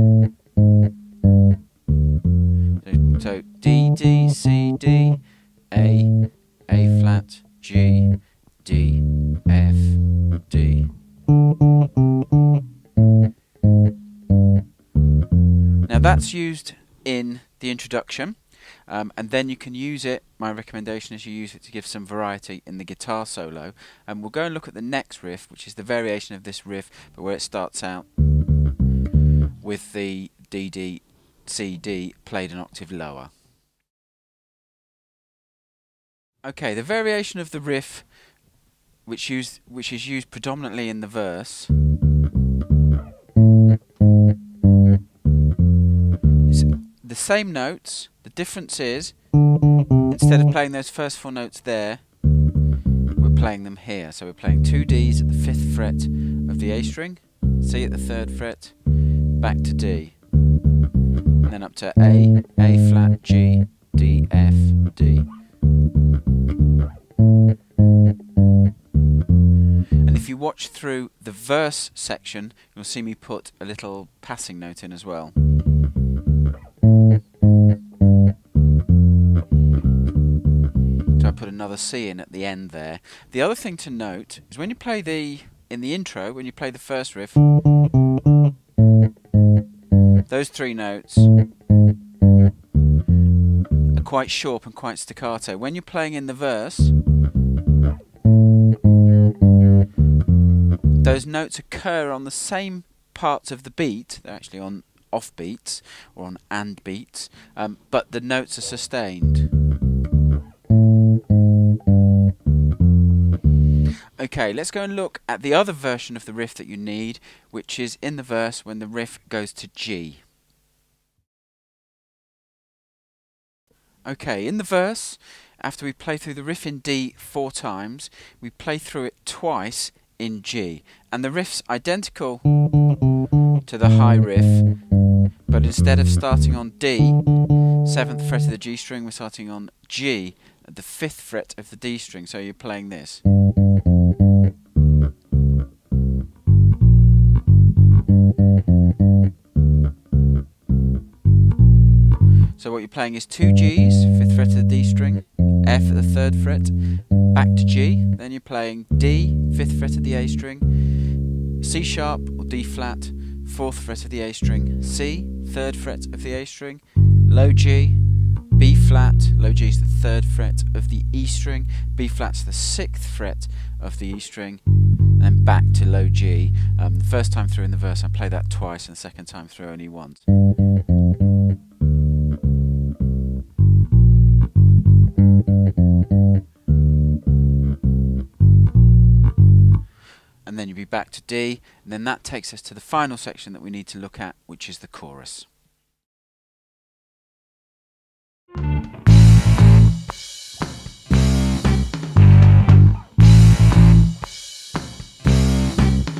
in the introduction. Um, and then you can use it, my recommendation is you use it to give some variety in the guitar solo. And we'll go and look at the next riff, which is the variation of this riff, but where it starts out with the D, D, C, D played an octave lower. Okay, the variation of the riff which used which is used predominantly in the verse. Same notes. The difference is instead of playing those first four notes there, we're playing them here. So we're playing two Ds at the fifth fret of the A string, C at the third fret, back to D, and then up to A, A flat, G, D, F, D. And if you watch through the verse section, you'll see me put a little passing note in as well. Another C in at the end there. The other thing to note is when you play the in the intro, when you play the first riff, those three notes are quite sharp and quite staccato. When you're playing in the verse, those notes occur on the same parts of the beat. They're actually on off beats or on and beats, um, but the notes are sustained. Okay, let's go and look at the other version of the riff that you need, which is in the verse when the riff goes to G. Okay, in the verse, after we play through the riff in D four times, we play through it twice in G. And the riff's identical to the high riff, but instead of starting on D, 7th fret of the G string, we're starting on G, at the 5th fret of the D string, so you're playing this. So what you're playing is two Gs, 5th fret of the D string, F at the 3rd fret, back to G, then you're playing D, 5th fret of the A string, C sharp or D flat, 4th fret of the A string, C, 3rd fret of the A string, low G, B flat, low G is the 3rd fret of the E string, B flat's the 6th fret of the E string, and then back to low G. Um, the first time through in the verse I play that twice and the second time through only once. Back to D, and then that takes us to the final section that we need to look at, which is the chorus.